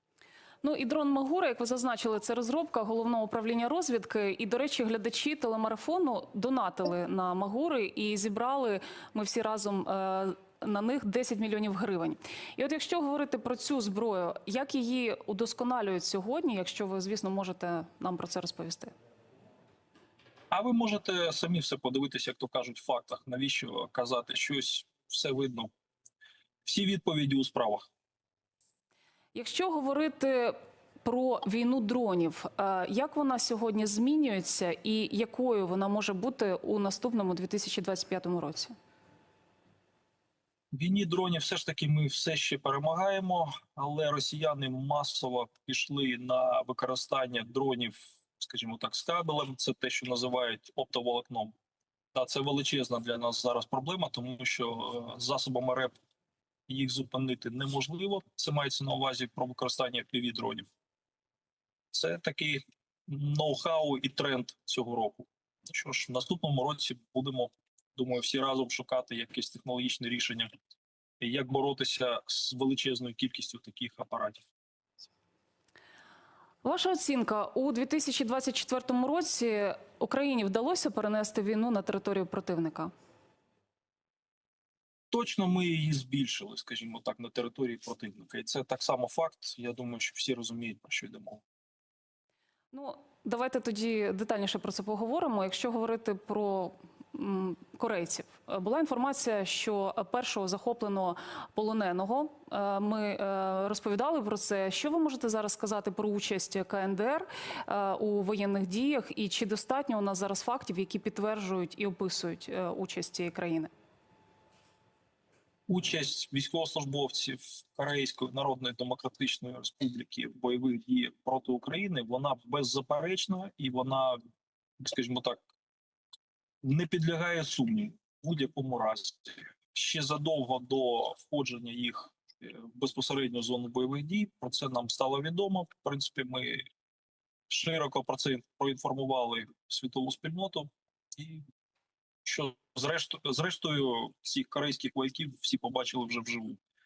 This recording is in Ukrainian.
Ну і дрон Магура, як ви зазначили, це розробка головного управління розвідки. І, до речі, глядачі телемарафону донатили на Магури і зібрали ми всі разом. На них 10 мільйонів гривень. І от якщо говорити про цю зброю, як її удосконалюють сьогодні, якщо ви, звісно, можете нам про це розповісти? А ви можете самі все подивитися, як то кажуть, в фактах. Навіщо казати щось, все видно. Всі відповіді у справах. Якщо говорити про війну дронів, е, як вона сьогодні змінюється і якою вона може бути у наступному 2025 році? Війні дронів все ж таки ми все ще перемагаємо, але росіяни масово пішли на використання дронів, скажімо так, з кабелем. Це те, що називають оптоволокном. Та це величезна для нас зараз проблема, тому що е, засобами РЕП їх зупинити неможливо. Це мається на увазі про використання fpv дронів. Це такий ноу-хау і тренд цього року. Що ж, в наступному році будемо, думаю, всі разом шукати якесь технологічне рішення, як боротися з величезною кількістю таких апаратів. Ваша оцінка у 2024 році Україні вдалося перенести війну на територію противника? Точно ми її збільшили, скажімо так, на території противника. І це так само факт. Я думаю, що всі розуміють, про що йде мова. Ну, давайте тоді детальніше про це поговоримо. Якщо говорити про корейців, була інформація, що першого захопленого полоненого е, ми е, розповідали про це. Що ви можете зараз сказати про участь КНДР е, у воєнних діях, і чи достатньо у нас зараз фактів, які підтверджують і описують участь цієї країни? Участь військовослужбовців Корейської Народної Демократичної Республіки в бойових діях проти України вона беззаперечна і вона, скажімо так, не підлягає сумніву в будь-якому разі. Ще задовго до входження їх е, в безпосередньо зону бойових дій. Про це нам стало відомо. В принципі, ми широко про це проінформували світову спільноту і що зрештою, зрештою цих корейських вояків всі побачили вже вживу.